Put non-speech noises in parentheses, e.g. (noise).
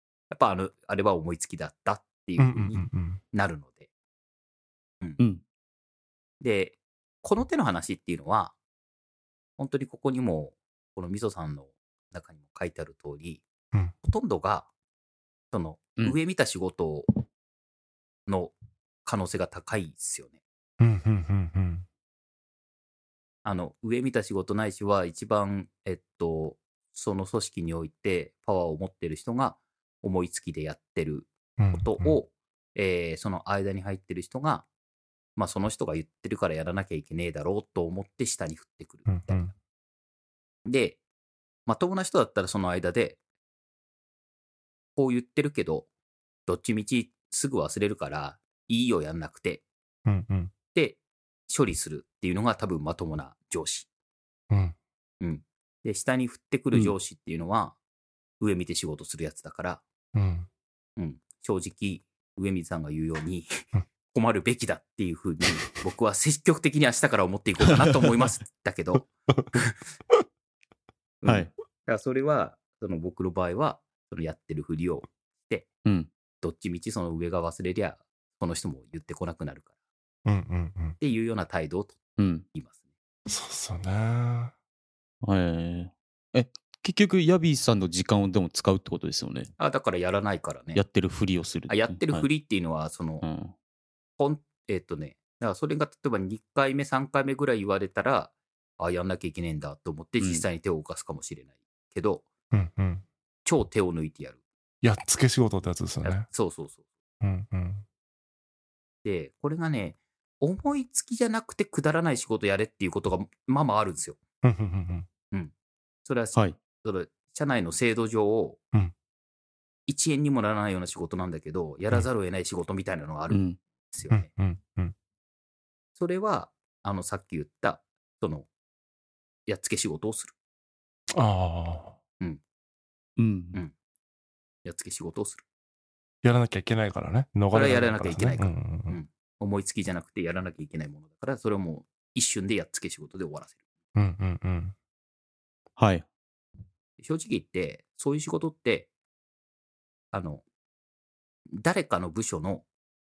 っぱあの、あれは思いつきだったっていううんうふうにんうんなるので。うん。で、この手の話っていうのは、本当にここにも、このみそさんの中にも書いてある通り、うんほとんどが、その、うん上見た仕事の可能性が高いですよね。うんうんうんうんあの、上見た仕事ないしは、一番、えっと、その組織においてパワーを持ってる人が思いつきでやってるうんことを、えーその間に入ってる人が、まあその人が言ってるからやらなきゃいけねえだろうと思って下に降ってくるうみんうたいな。んで、まともな人だったらその間で、こう言ってるけど、どっちみちすぐ忘れるから、いいよやんなくて、うんうんで、処理するっていうのが多分まともな上司。うんで、下に降ってくる上司っていうのは、上見て仕事するやつだから、うんうん、正直、上水さんが言うよう (laughs) にうん、困るべきだっていうふうに、僕は積極的に明日から思っていこうかなと思います。だ (laughs) けど。うんは。だいか。らそれは、その僕の場合は、そのやってるふりを、うん。どっちみちその上が忘れりゃ、この人も言ってこなくなるからっうんうんうんていうような態度をとっうん。ています。そうっすよねえー、え、結局、ヤビーさんの時間をでも使うってことですよね。あ、だからやらないからねや。ってるふりをするあやってるふり、りっていうのは、その、はいうん。ほんえっ、とね、だからそれが例えば2回目、3回目ぐらい言われたら、あやんなきゃいけねえんだと思ってうん実際に手を動かすかもしれないけど、うんうん超手を抜いてやる。やっつけ仕事ってやつですよねそうそうそう。うんうんで、これがね、思いつきじゃなくてくだらない仕事やれっていうことがまあまああるんですよ。うんうんうんそれは、はい。その社内の制度上、うん1円にもならないような仕事なんだけど、やらざるを得ない仕事みたいなのがあうるんでん。すようね。んうんうんそれは、あの、さっき言った、その、やっつけ仕事をする。ああうん。うんやっつけ仕事をする。やらなきゃいけないからね逃れあれはやらなきゃいけないからうんうんうん思いつきじゃなくてやらなきゃいけないものだから、それをもう一瞬でやっつけ仕事で終わらせる。うんうんうんはい。正直言って、そういう仕事って、あの、誰かの部署の、